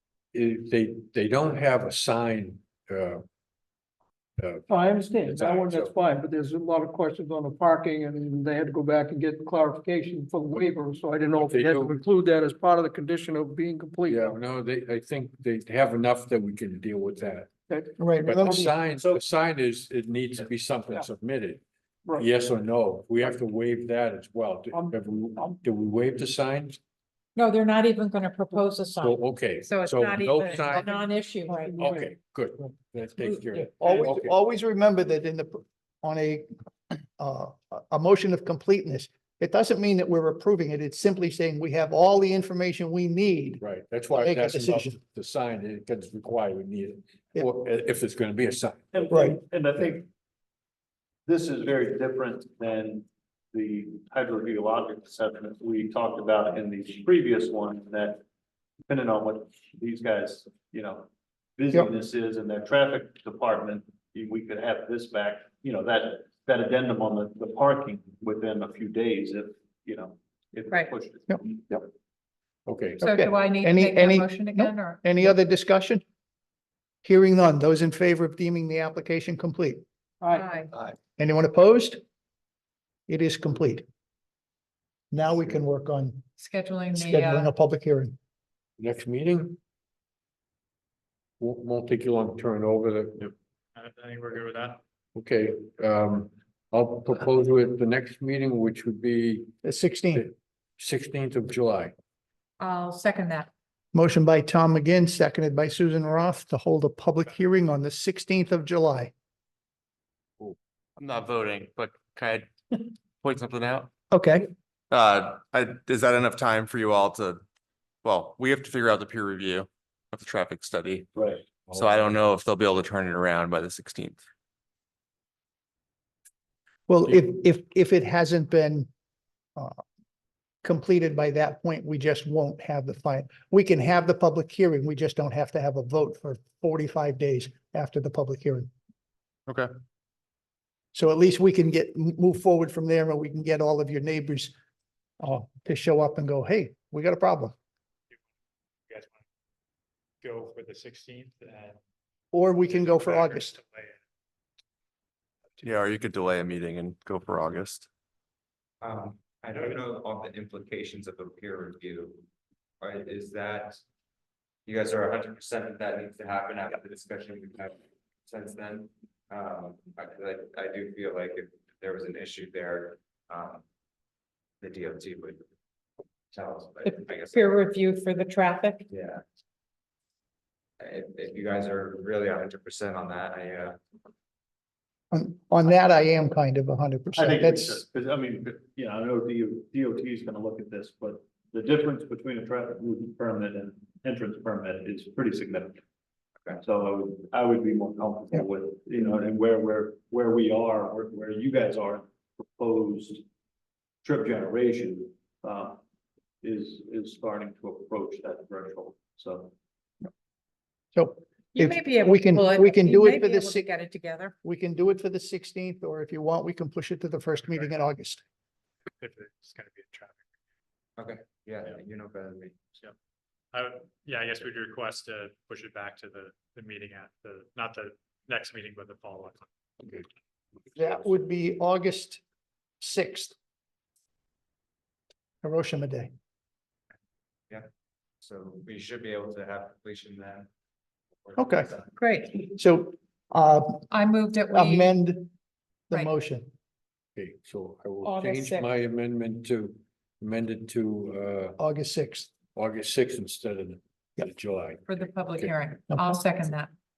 if uh, eh, they, they don't have a sign, uh, Oh, I understand, that one, Exactly. that's fine, but there's a lot of questions on the parking, and they had to go back and get clarification for the waiver, so I didn't know if They they had to don't- include that as part of the condition of being complete. yeah, no, they, I think they have enough that we can deal with that. Right, But but the those- sign, the sign is, it needs to be something submitted, Right. yes or no, we have to waive that as well. Do Um, have we- um. do we waive the signs? No, they're not even gonna propose a So, sign, okay, so it's so not no even a sign, non-issue. Right. okay, good, that takes care of it. always, Okay. always remember that in the, on a, uh, a- a motion of completeness, it doesn't mean that we're approving it. It's simply saying we have all the information we need. Right, that's why Make a that's about decision. the sign, it gets required, we need it, Yeah. or i- if it's gonna be a sign. And, Right. and I think this is very different than the hydrogeologic assessment we talked about in the previous one, that depending on what these guys, you know, busyness is in their traffic department, we could have this back, you know, that, that addendum on the, the parking within a few days if, you know, if Right. pushed. Yep. Okay, So Okay. do I need to Any- make any- that motion no. again, or? Any other discussion? Hearing none. Those in favor of deeming the application complete? Aye. Aye. Anyone opposed? It is complete. Now we can work on Scheduling the, scheduling uh, a public hearing. next meeting? Won't, won't take you long to turn over the, Uh, I think we're good with that. okay, um, I'll propose with the next meeting, which would be The sixteenth, sixteenth of July. I'll second that. motion by Tom McGinn, seconded by Susan Roth to hold a public hearing on the sixteenth of July. I'm not voting, but can I point something out? Okay, Uh, I- is that enough time for you all to? Well, we have to figure out the peer review of the traffic study, Right. so I don't know if they'll be able to turn it around by the sixteenth. well, if, if, if it hasn't been uh, completed by that point, we just won't have the fine. We can have the public hearing, we just don't have to have a vote for forty-five days after the public hearing. Okay. So at least we can get, m- move forward from there and we can get all of your neighbors uh, to show up and go, hey, we got a problem. you guys want to go for the sixteenth and. Or we can go for Back or August. delay it. Yeah, or you could delay a meeting and go for August. Um, I don't know on the implications of a peer review. Or is that? You guys are hundred percent that that needs to happen after the discussion we've had since then. Um, I, like, I do feel like if there was an issue there, um. The DOT would. Tell us, but I guess. Peer review for the traffic. Yeah. If, if you guys are really hundred percent on that, I, uh. On, on that, I am kind of hundred I percent. think That's, it's just, because I mean, you know, I know DOT is gonna look at this, but the difference between a traffic movement permit and entrance permit is pretty significant. Okay. So I would, I would be more Yeah. comfortable with, you know, and where we're, where we are, where, where you guys are proposed trip generation, uh, is, is starting to approach that threshold, so. so You If may be able. we can- well, we can you do it may for be the able to six- Get it together. we can do it for the sixteenth, or if you want, we can push it to the first meeting in August. If it's gonna be a traffic. Yeah, you know better than me. I, would- yeah, I guess we'd request to push it back to the, the meeting at the, not the next meeting, but the follow-up. That would be August sixth. Hiroshima Day. So we should be able to have completion then. Okay. Great. So uh, I moved it. amend the Right. motion. Okay, so I will August change sixth. my amendment to, amend it to, August sixth. uh, August sixth instead of the- Yep. the July. For the public Okay. hearing. Okay. I'll second that.